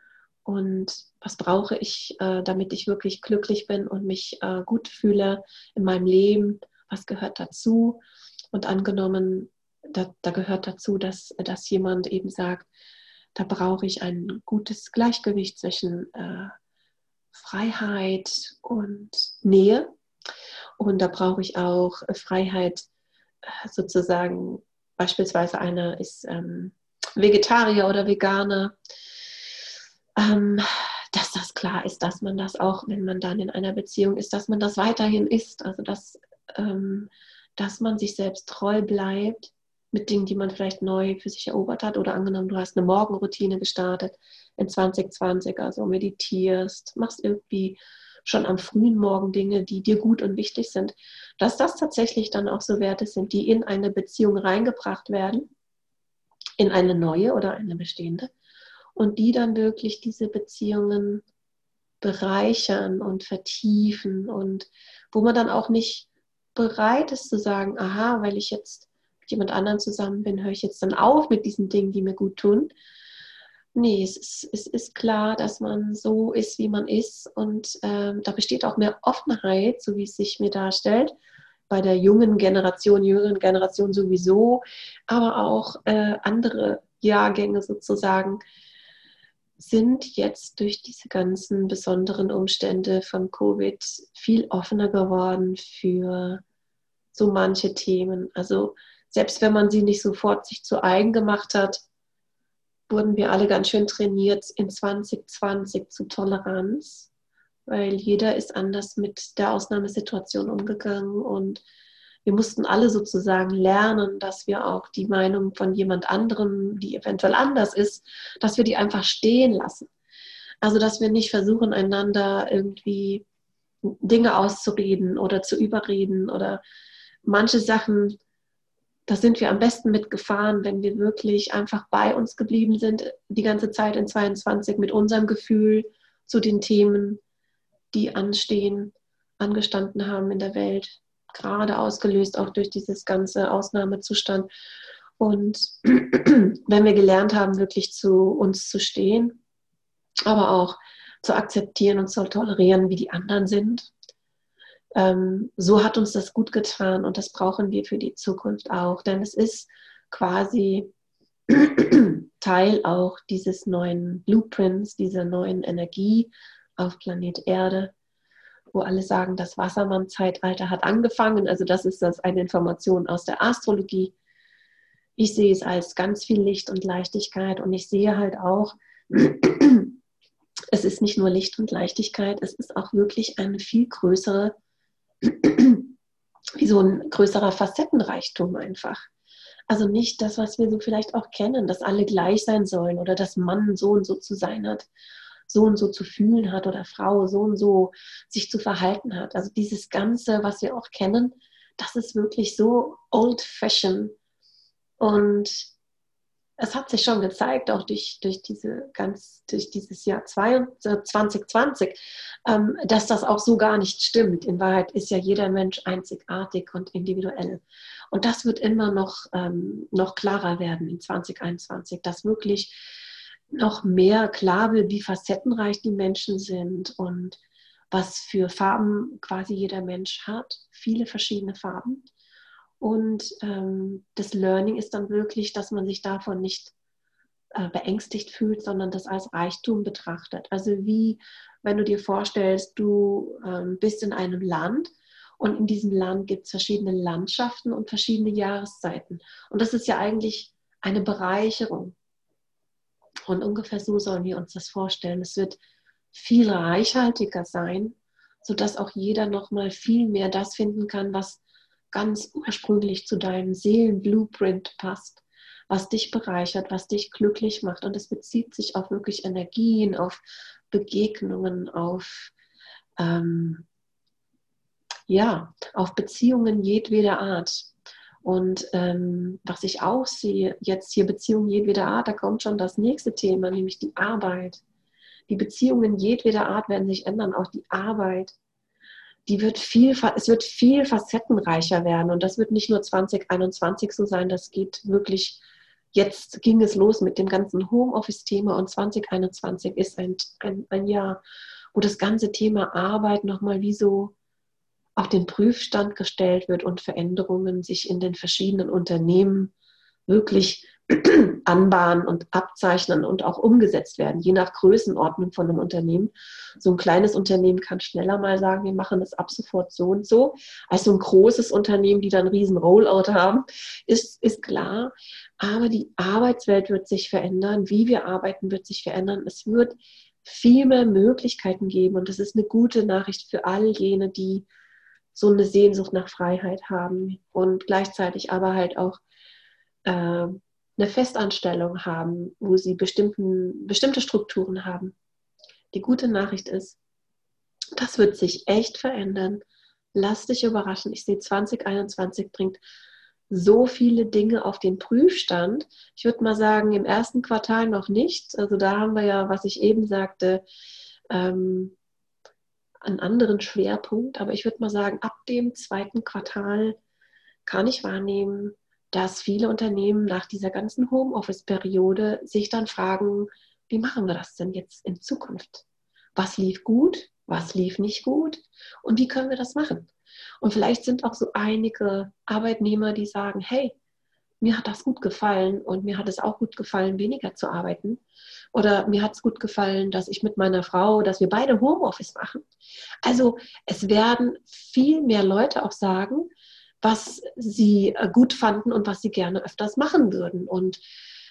und was brauche ich, äh, damit ich wirklich glücklich bin und mich äh, gut fühle in meinem Leben, was gehört dazu. Und angenommen, da, da gehört dazu, dass, dass jemand eben sagt, da brauche ich ein gutes Gleichgewicht zwischen äh, Freiheit und Nähe. Und da brauche ich auch Freiheit, äh, sozusagen, beispielsweise einer ist ähm, Vegetarier oder Veganer, ähm, dass das klar ist, dass man das auch, wenn man dann in einer Beziehung ist, dass man das weiterhin ist. Also dass, ähm, dass man sich selbst treu bleibt mit Dingen, die man vielleicht neu für sich erobert hat. Oder angenommen, du hast eine Morgenroutine gestartet in 2020, also meditierst, machst irgendwie schon am frühen Morgen Dinge, die dir gut und wichtig sind, dass das tatsächlich dann auch so Werte sind, die in eine Beziehung reingebracht werden, in eine neue oder eine bestehende, und die dann wirklich diese Beziehungen bereichern und vertiefen und wo man dann auch nicht bereit ist zu sagen, aha, weil ich jetzt mit jemand anderem zusammen bin, höre ich jetzt dann auf mit diesen Dingen, die mir gut tun, Nee, es ist, es ist klar, dass man so ist, wie man ist. Und ähm, da besteht auch mehr Offenheit, so wie es sich mir darstellt. Bei der jungen Generation, jüngeren Generation sowieso, aber auch äh, andere Jahrgänge sozusagen sind jetzt durch diese ganzen besonderen Umstände von Covid viel offener geworden für so manche Themen. Also selbst wenn man sie nicht sofort sich zu eigen gemacht hat, wurden wir alle ganz schön trainiert in 2020 zu Toleranz, weil jeder ist anders mit der Ausnahmesituation umgegangen und wir mussten alle sozusagen lernen, dass wir auch die Meinung von jemand anderem, die eventuell anders ist, dass wir die einfach stehen lassen. Also dass wir nicht versuchen, einander irgendwie Dinge auszureden oder zu überreden oder manche Sachen da sind wir am besten mitgefahren, wenn wir wirklich einfach bei uns geblieben sind, die ganze Zeit in 22 mit unserem Gefühl zu den Themen, die anstehen, angestanden haben in der Welt, gerade ausgelöst auch durch dieses ganze Ausnahmezustand. Und wenn wir gelernt haben, wirklich zu uns zu stehen, aber auch zu akzeptieren und zu tolerieren, wie die anderen sind, ähm, so hat uns das gut getan und das brauchen wir für die Zukunft auch, denn es ist quasi Teil auch dieses neuen Blueprints, dieser neuen Energie auf Planet Erde, wo alle sagen, das Wassermann-Zeitalter hat angefangen. Also das ist das eine Information aus der Astrologie. Ich sehe es als ganz viel Licht und Leichtigkeit und ich sehe halt auch, es ist nicht nur Licht und Leichtigkeit, es ist auch wirklich eine viel größere wie so ein größerer Facettenreichtum einfach. Also nicht das, was wir so vielleicht auch kennen, dass alle gleich sein sollen oder dass Mann so und so zu sein hat, so und so zu fühlen hat oder Frau so und so sich zu verhalten hat. Also dieses Ganze, was wir auch kennen, das ist wirklich so old-fashioned und es hat sich schon gezeigt, auch durch, durch, diese ganz, durch dieses Jahr 2020, ähm, dass das auch so gar nicht stimmt. In Wahrheit ist ja jeder Mensch einzigartig und individuell. Und das wird immer noch, ähm, noch klarer werden in 2021, dass wirklich noch mehr klar wird, wie facettenreich die Menschen sind und was für Farben quasi jeder Mensch hat. Viele verschiedene Farben. Und ähm, das Learning ist dann wirklich, dass man sich davon nicht äh, beängstigt fühlt, sondern das als Reichtum betrachtet. Also wie, wenn du dir vorstellst, du ähm, bist in einem Land und in diesem Land gibt es verschiedene Landschaften und verschiedene Jahreszeiten. Und das ist ja eigentlich eine Bereicherung. Und ungefähr so sollen wir uns das vorstellen. Es wird viel reichhaltiger sein, sodass auch jeder nochmal viel mehr das finden kann, was ganz ursprünglich zu deinem Seelenblueprint passt, was dich bereichert, was dich glücklich macht. Und es bezieht sich auf wirklich Energien, auf Begegnungen, auf ähm, ja, auf Beziehungen jedweder Art. Und ähm, was ich auch sehe, jetzt hier Beziehungen jedweder Art, da kommt schon das nächste Thema, nämlich die Arbeit. Die Beziehungen jedweder Art werden sich ändern, auch die Arbeit die wird viel, es wird viel facettenreicher werden. Und das wird nicht nur 2021 so sein, das geht wirklich, jetzt ging es los mit dem ganzen Homeoffice-Thema und 2021 ist ein, ein, ein Jahr, wo das ganze Thema Arbeit nochmal wie so auf den Prüfstand gestellt wird und Veränderungen sich in den verschiedenen Unternehmen wirklich anbahnen und abzeichnen und auch umgesetzt werden, je nach Größenordnung von einem Unternehmen. So ein kleines Unternehmen kann schneller mal sagen, wir machen das ab sofort so und so, als so ein großes Unternehmen, die dann einen riesen Rollout haben, ist, ist klar. Aber die Arbeitswelt wird sich verändern, wie wir arbeiten wird sich verändern. Es wird viel mehr Möglichkeiten geben und das ist eine gute Nachricht für all jene, die so eine Sehnsucht nach Freiheit haben und gleichzeitig aber halt auch äh, eine Festanstellung haben, wo sie bestimmten, bestimmte Strukturen haben. Die gute Nachricht ist, das wird sich echt verändern. Lass dich überraschen. Ich sehe, 2021 bringt so viele Dinge auf den Prüfstand. Ich würde mal sagen, im ersten Quartal noch nicht. Also da haben wir ja, was ich eben sagte, ähm, einen anderen Schwerpunkt. Aber ich würde mal sagen, ab dem zweiten Quartal kann ich wahrnehmen, dass viele Unternehmen nach dieser ganzen Homeoffice-Periode sich dann fragen, wie machen wir das denn jetzt in Zukunft? Was lief gut? Was lief nicht gut? Und wie können wir das machen? Und vielleicht sind auch so einige Arbeitnehmer, die sagen, hey, mir hat das gut gefallen und mir hat es auch gut gefallen, weniger zu arbeiten. Oder mir hat es gut gefallen, dass ich mit meiner Frau, dass wir beide Homeoffice machen. Also es werden viel mehr Leute auch sagen, was sie äh, gut fanden und was sie gerne öfters machen würden. Und